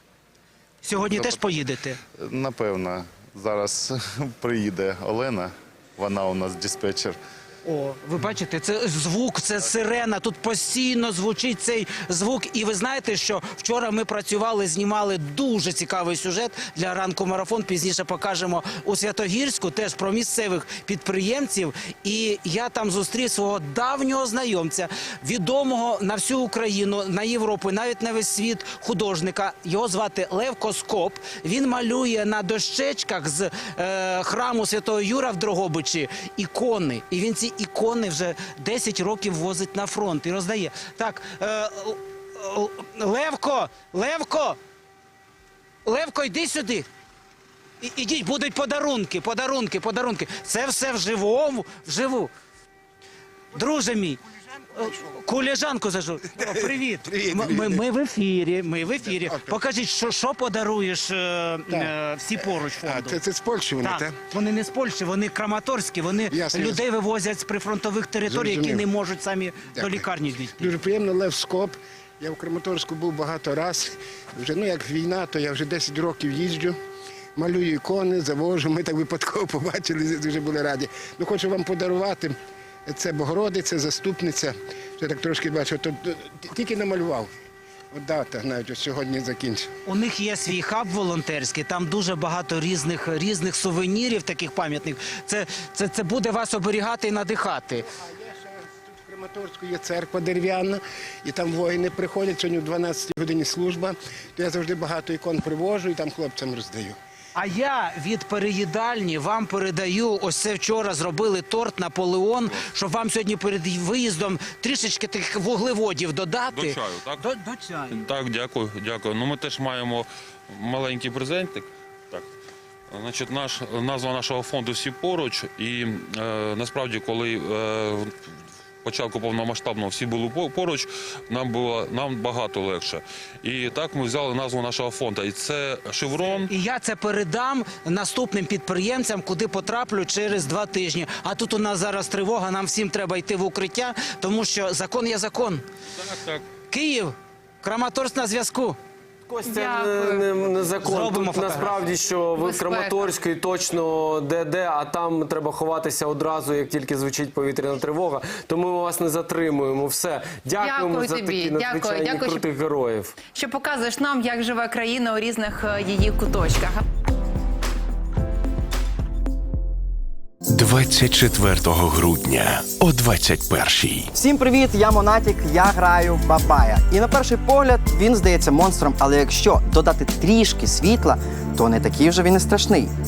Сьогодні теж поїдете? Напевно, зараз приїде Олена, вона у нас диспетчер. О, ви бачите, це звук, це сирена. Тут постійно звучить цей звук. І ви знаєте, що вчора ми працювали, знімали дуже цікавий сюжет для ранку марафон. Пізніше покажемо у Святогірську, теж про місцевих підприємців. І я там зустрів свого давнього знайомця, відомого на всю Україну, на Європу, навіть на весь світ художника. Його звати Лев Коскоп. Він малює на дощечках з е, храму Святого Юра в Дрогобичі ікони. І він ці ікони вже 10 років возить на фронт і роздає. Так, е, Левко, Левко, Левко, йди сюди. Ідіть, будуть подарунки, подарунки, подарунки. Це все вживу, вживу. Друже мій. Кулежанку зажу. О, привіт. М- Ми, ми в ефірі. Ми в ефірі. Покажіть, що, що подаруєш е, е, всі поруч А, фонду. це, це з Польщі вони, Так, так? вони не з Польщі, вони краматорські, вони Ясно, людей вивозять з прифронтових територій, які Зрозумів. не можуть самі до лікарні дійти. Дуже приємно, Лев Скоп. Я в Краматорську був багато раз. Вже ну як війна, то я вже 10 років їжджу. Малюю ікони, завожу. Ми так випадково побачили, дуже були раді. Ну, хочу вам подарувати. Це Богородиця, заступниця. Вже так трошки бачу, то, тільки намалював. От дата навіть сьогодні закінчив. У них є свій хаб волонтерський, там дуже багато різних різних сувенірів, таких пам'ятних. Це, це, це буде вас оберігати і надихати. Краматорську є церква дерев'яна, і там воїни приходять. Сьогодні в 12 годині служба. То я завжди багато ікон привожу і там хлопцям роздаю. А я від переїдальні вам передаю. Ось це вчора зробили торт Наполеон, щоб вам сьогодні перед виїздом трішечки тих вуглеводів додати. До чаю, так? До, до чаю. Так, дякую, дякую. Ну, ми теж маємо маленький презентик. Так. Значить, наш, назва нашого фонду всі поруч. І е, насправді, коли е, початку повномасштабного всі були поруч, нам було нам багато легше. І так ми взяли назву нашого фонду. І це шеврон. І я це передам наступним підприємцям, куди потраплю через два тижні. А тут у нас зараз тривога, нам всім треба йти в укриття, тому що закон є закон. Так, так. Київ, Краматорськ на зв'язку. Костя Дякую. не, не, не закон. Зробимо Тут фотографію. насправді, що в Безпека. Краматорський точно де-де, а там треба ховатися одразу, як тільки звучить повітряна тривога. Тому ми вас не затримуємо. Все. Дякуємо Дякую за тобі. такі Дякую. надзвичайні Дякую, що- крутих героїв. Що показуєш нам, як живе країна у різних е, її куточках. 24 грудня о 21-й. Всім привіт, я Монатік, я граю Бабая. І на перший погляд він здається монстром, але якщо додати трішки світла, то не такий вже він і страшний.